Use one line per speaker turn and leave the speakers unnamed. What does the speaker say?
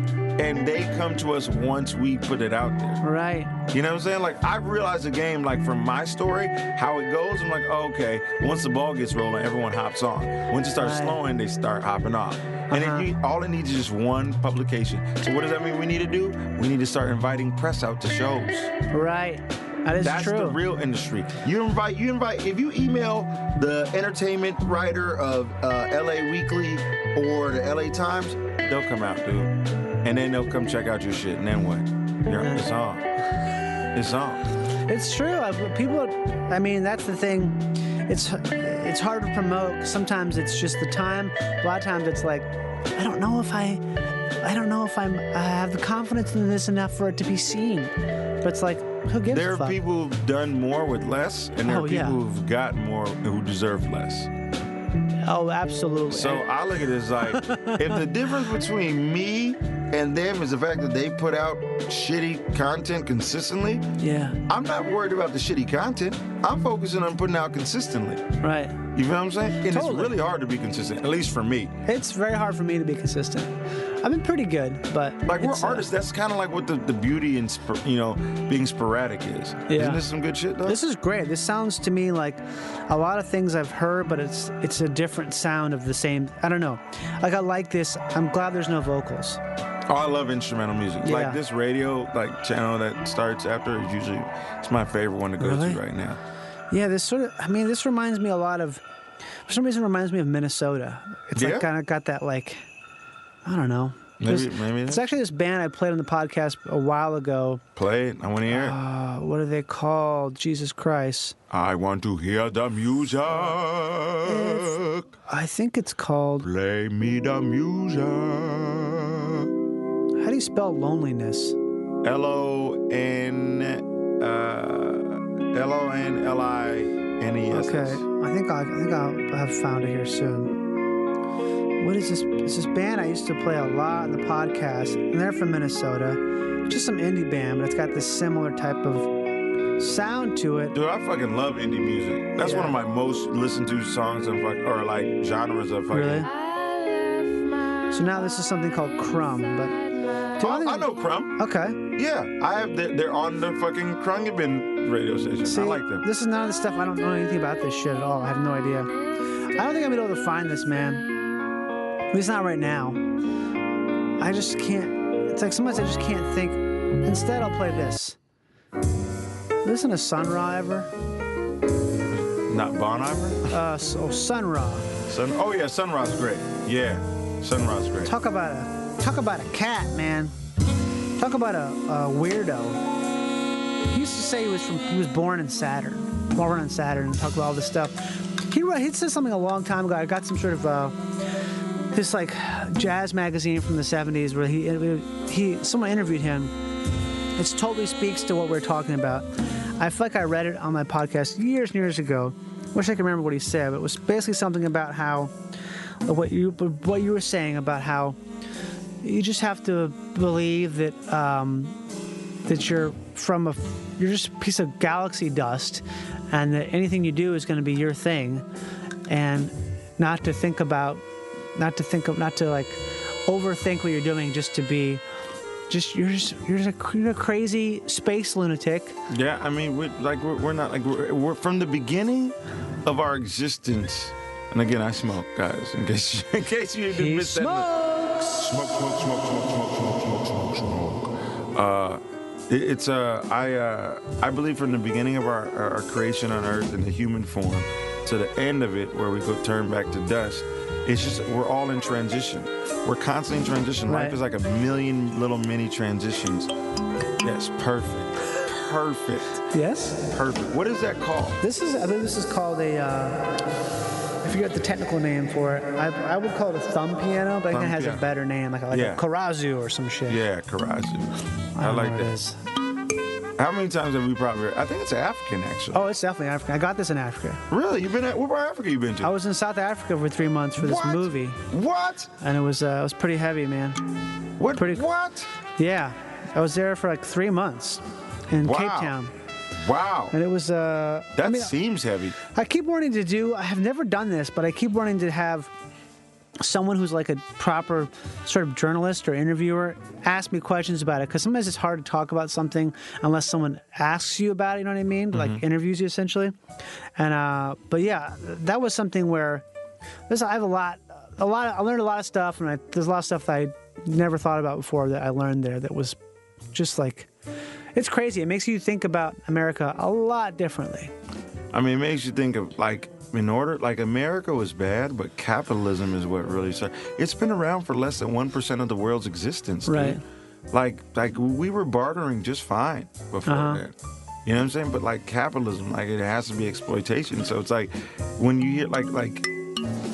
And they come to us once we put it out there.
Right.
You know what I'm saying? Like I've realized the game, like from my story, how it goes. I'm like, oh, okay. Once the ball gets rolling, everyone hops on. Once it starts slowing, they start hopping off. And it, need- all it needs is just one publication. So what does that mean? We need to do? We need to start inviting press out to shows.
Right. That is
That's
true.
the real industry. You invite, you invite. If you email the entertainment writer of uh, LA Weekly or the LA Times, they'll come out, dude, and then they'll come check out your shit. And then what? You're, it's on. It's on.
It's true. I- People, I mean, that's the thing. It's it's hard to promote. Sometimes it's just the time. A lot of times it's like, I don't know if I I don't know if I'm I have the confidence in this enough for it to be seen. But it's like, who gives
There
a
are
fuck?
people who've done more with less, and there
Oh,
are people
yeah.
who've got more who deserve less.
oh, absolutely.
So I look at it as like, if the difference between me and them is the fact that they put out shitty content consistently,
yeah,
I'm not worried about the shitty content. I'm focusing on putting out consistently.
Right.
You feel what I'm saying? And
Totally.
it's really hard to be consistent, at least for me.
It's very hard for me to be consistent. I've been pretty good, but
Like we're
it's, uh,
artists, that's kind of like what the, the beauty and spor- you know being sporadic is. Isn't this some good shit though?
This is great. This sounds to me like a lot of things I've heard, but it's it's a different sound of the same. I don't know. Like I like this. I'm glad there's no vocals.
Oh, I love instrumental music.
Yeah.
Like this radio like channel that starts after is usually it's my favorite one to go
Really?
to right now.
Yeah, this sort of. I mean, this reminds me a lot of. For some reason, it reminds me of Minnesota. It's
Yeah?
like kind of got that like. I don't know.
Maybe-
There's-
maybe it
it's
is.
actually this band I played on the podcast a while ago.
Play it. I want to hear it.
Uh, what are they called? Jesus Christ.
I want to hear the music.
I think it's called.
Play me the music.
How do you spell loneliness?
L O N uh, L O N L I N E S.
Okay, I think I, I think I'll have found it here soon. What is this? It's this band I used to play a lot in the podcast, and they're from Minnesota. Just some indie band, but it's got this similar type of sound to it.
Dude, I fucking love indie music. That's one of my most listened to songs and fuck or like genres of fucking.
Really? So now this is something called Crumb, but
Oh, I know Crumb.
okay.
Yeah, I have. They're, they're on the fucking Krungebin radio station.
See,
I like them.
This is none of the stuff. I don't know anything about this shit at all. I have no idea. I don't think I'm gonna be able to find this, man. At least not right now. I just can't. It's like sometimes I just can't think. Instead, I'll play this. Listen to Sun Ra ever?
Not Bon Iver.
Uh, s- oh, Sun Ra.
Sun. Oh yeah, Sun Ra's great. Yeah, Sun Ra's great.
Talk about a talk about a cat, man. Talk about a, a weirdo. He used to say he was from he was born in Saturn, born on Saturn, and talk about all this stuff. He wrote, he said something a long time ago. I got some sort of uh, this like jazz magazine from the '70s where he he someone interviewed him. It totally speaks to what we're talking about. I feel like I read it on my podcast years and years ago. Wish I could remember what he said, but it was basically something about how what you what you were saying about how you just have to believe that um, that you're from a you're just a piece of galaxy dust, and that anything you do is going to be your thing, and not to think about not to think of not to like overthink what you're doing just to be just you're just you're just a, you're a crazy space lunatic
Yeah, I mean, we're, like we're, we're not like we're, we're from the beginning of our existence. And again, I smoke, guys. In case you, in case you didn't miss that, smoke, smoke, smoke, smoke, smoke, smoke, smoke, smoke, smoke. Uh, it, it's uh, I uh, I believe from the beginning of our, our, our creation on Earth in the human form to the end of it, where we go turn back to dust. It's just we're all in transition. We're constantly in transition.
Right.
Life is like a million little mini transitions. Yes, perfect, perfect.
yes
Perfect. What is that called?
This is, I believe this is called a, uh, I forget the technical name for it. I, I would call it a thumb piano, but I think
Thumb
it has a
piano.
better name, like, like
Yeah.
a karazu or some shit.
Yeah, Karazu. I,
don't
like
know what it
that.
is.
How many times have we probably? I think it's African actually.
Oh, it's definitely African. I got this in Africa.
Really? You've been at what part of Africa you been to?
I was in South Africa for three months for this
What?
movie,
what?
and it was uh, it was pretty heavy, man.
What?
Pretty.
What?
Yeah, I was there for like three months in Cape
Wow.
Town,
Wow.
and it was. Uh,
That seems heavy.
I keep wanting to do. I have never done this, but I keep wanting to have someone who's like a proper sort of journalist or interviewer ask me questions about it because sometimes it's hard to talk about something unless someone asks you about it you know what i mean like interviews you essentially and uh but yeah that was something where this i have a lot a lot i learned a lot of stuff and I, there's a lot of stuff that i never thought about before that i learned there that was just like it's crazy it makes you think about america a lot differently
I mean, it makes you think of like in order like America was bad, but capitalism is what really started. It's been around for less than one percent of the world's existence, dude.
Right.
Like like we were bartering just fine before
Uh-huh.
that. You know what I'm saying? But like capitalism, like it has to be exploitation. So it's like when you hear like like